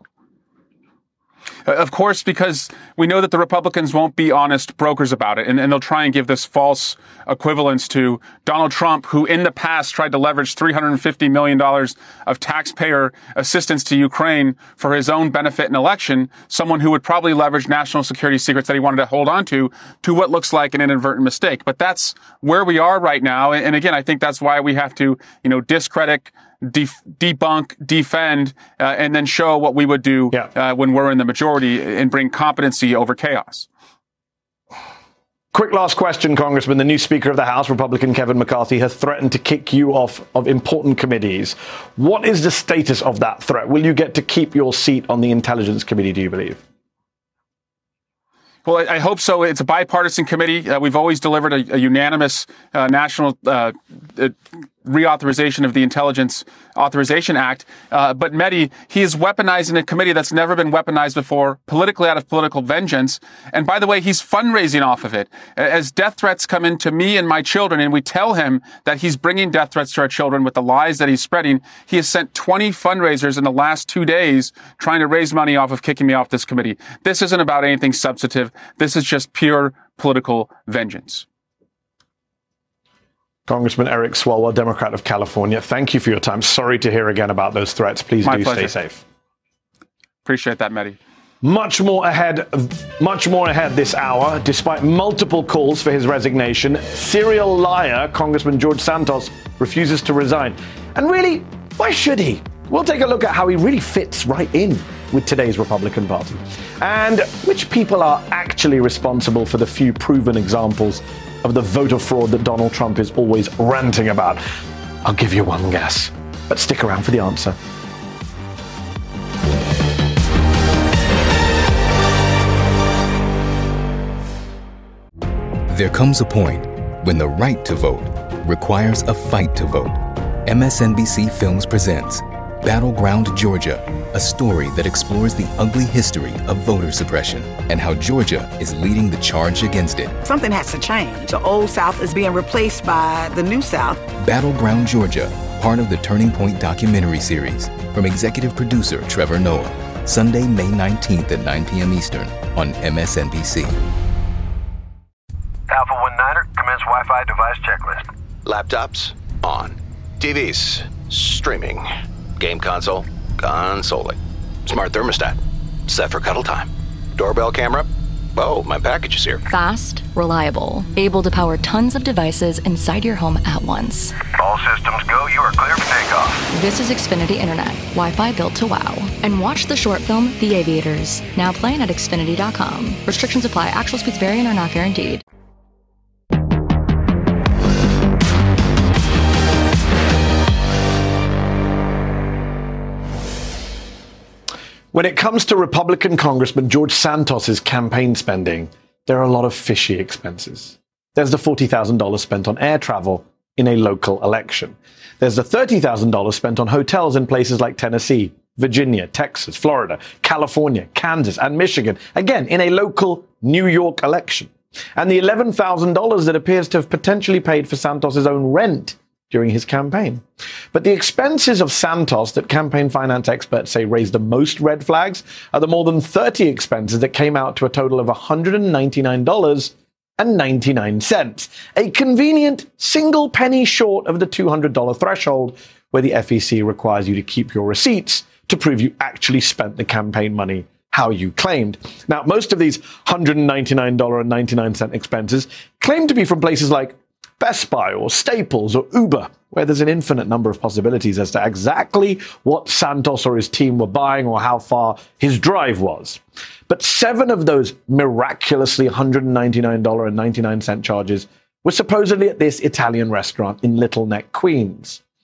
Of course, because we know that the Republicans won't be honest brokers about it, and, and, they'll try and give this false equivalence to Donald Trump, who in the past tried to leverage $350 million of taxpayer assistance to Ukraine for his own benefit in election, someone who would probably leverage national security secrets that he wanted to hold on to, to what looks like an inadvertent mistake. But that's where we are right now. And again, I think that's why we have to, you know, discredit def- debunk, defend, uh, and then show what we would do yeah. uh, when we're in the majority and bring competency over chaos. Quick last question, Congressman. The new Speaker of the House, Republican Kevin McCarthy, has threatened to kick you off of important committees. What is the status of that threat? Will you get to keep your seat on the Intelligence Committee, do you believe? Well, I hope so. It's a bipartisan committee. Uh, we've always delivered a, a unanimous uh, national uh, uh reauthorization of the Intelligence Authorization Act. Uh, but Mehdi, he is weaponizing a committee that's never been weaponized before, politically out of political vengeance. And by the way, he's fundraising off of it. As death threats come in to me and my children, and we tell him that he's bringing death threats to our children with the lies that he's spreading, he has sent 20 fundraisers in the last two days trying to raise money off of kicking me off this committee. This isn't about anything substantive. This is just pure political vengeance. Congressman Eric Swalwell, Democrat of California, thank you for your time. Sorry to hear again about those threats. Please My do pleasure. stay safe. Appreciate that, Mehdi. Much more ahead, much more ahead this hour. Despite multiple calls for his resignation, serial liar Congressman George Santos refuses to resign. And really, why should he? We'll take a look at how he really fits right in with today's Republican Party and which people are actually responsible for the few proven examples of the voter fraud that Donald Trump is always ranting about? I'll give you one guess, but stick around for the answer. There comes a point when the right to vote requires a fight to vote. MSNBC Films presents Battleground Georgia, a story that explores the ugly history of voter suppression and how Georgia is leading the charge against it. Something has to change. The old South is being replaced by the new South. Battleground Georgia, part of the Turning Point documentary series from executive producer Trevor Noah. Sunday, May 19th at 9 p.m. Eastern on MSNBC. Alpha 19er, commence Wi Fi device checklist. Laptops, on. TVs, streaming. Game console, consoling. Smart thermostat, set for cuddle time. Doorbell camera, oh, my package is here. Fast, reliable, able to power tons of devices inside your home at once. All systems go, you are clear for takeoff. This is Xfinity Internet, Wi Fi built to wow. And watch the short film, The Aviators, now playing at Xfinity.com. Restrictions apply, actual speeds vary and are not guaranteed. When it comes to Republican Congressman George Santos's campaign spending, there are a lot of fishy expenses. There's the $40,000 spent on air travel in a local election. There's the $30,000 spent on hotels in places like Tennessee, Virginia, Texas, Florida, California, Kansas, and Michigan, again, in a local New York election. And the $11,000 that appears to have potentially paid for Santos's own rent during his campaign. But the expenses of Santos that campaign finance experts say raised the most red flags are the more than 30 expenses that came out to a total of $199.99, a convenient single penny short of the $200 threshold where the FEC requires you to keep your receipts to prove you actually spent the campaign money how you claimed. Now, most of these $199.99 expenses claim to be from places like Best Buy or Staples or Uber, where there's an infinite number of possibilities as to exactly what Santos or his team were buying or how far his drive was. But seven of those miraculously $199.99 charges were supposedly at this Italian restaurant in Little Neck, Queens.